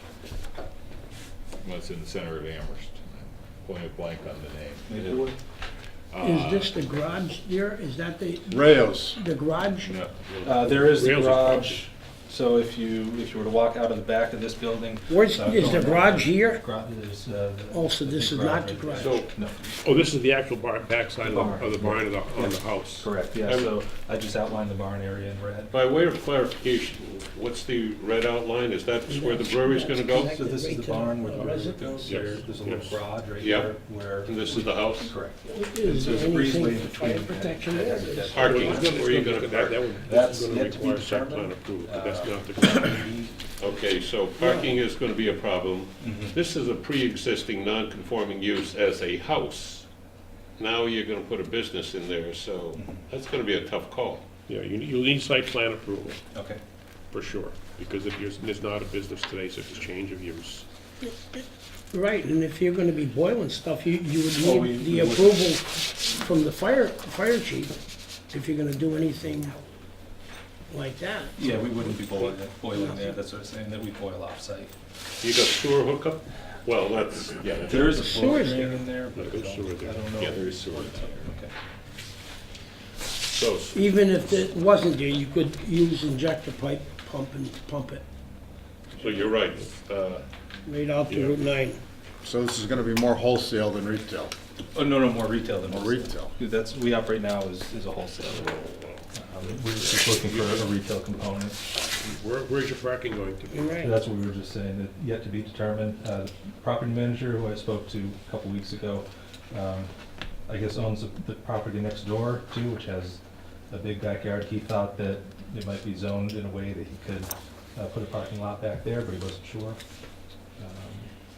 was in the center of Amherst. Point blank on the name. Maplewood? Is this the garage there? Is that the, Rayos. the garage? No, Uh, there is the Rails is garage, so if you, if you were to walk out of the back of this building. Where's, uh, is the going- garage here? Garage is, uh. the- Oh, so this is not the right there. so, No, oh, this is the actual bar, backside of the- of the barn of the, on the Yeah. house. correct, yeah, so I just outlined the barn area in red. By way of clarification, what's the red outline? Is that where the brewery's gonna go? So this is the barn where the Right brewery to the goes, resident. there- there's a little Yes. garage right Yep. there where. And this is the house? Correct. Is So there's there a breezeway anything in for fire between. protection that there? has a dead- Park. Parking, It's gonna- it's where you gonna- gonna that- that would- this is That's gonna yet to be require site plan determined. approval, but that's Uh, not the- Okay, so parking is gonna be a problem. This is a pre-existing non-conforming use as a house. Now you're gonna put a business in there, so that's gonna be a tough call. Yeah, you, you need site plan approval, Okay. for sure, because if you're, it's not a business today, so it's a change of use. Right, and if you're gonna be boiling stuff, you, you Oh, would we- need we the would. approval from the fire, fire chief if you're gonna do anything like that. Yeah, we wouldn't be boiling, it- boiling there, that's what I'm saying, that we boil offsite. You got sewer hookup? Well, that's, yeah, that's- There is a sewer sewer there. drain in there, but I There's don't, sewer there. I don't know. yeah, there is sewer. Okay. So, Even if it wasn't there, you could use injector pipe, pump and pump it so you're right. Uh, right out to Yeah. Route nine. So this is gonna be more wholesale than retail. Oh, no, no, more retail than More wholesale. retail. Dude, That's, we operate now as, as a wholesaler. Um, We were just looking for a retail component. Where, where's your parking going to be? You're So right. That's what we were just saying, that yet to be determined. Uh, the Property manager, who I spoke to a couple weeks ago, um, I guess owns the- the property next door too, which has a big backyard. He thought that it might be zoned in a way that he could uh, put a parking lot back there, but he wasn't sure. Um,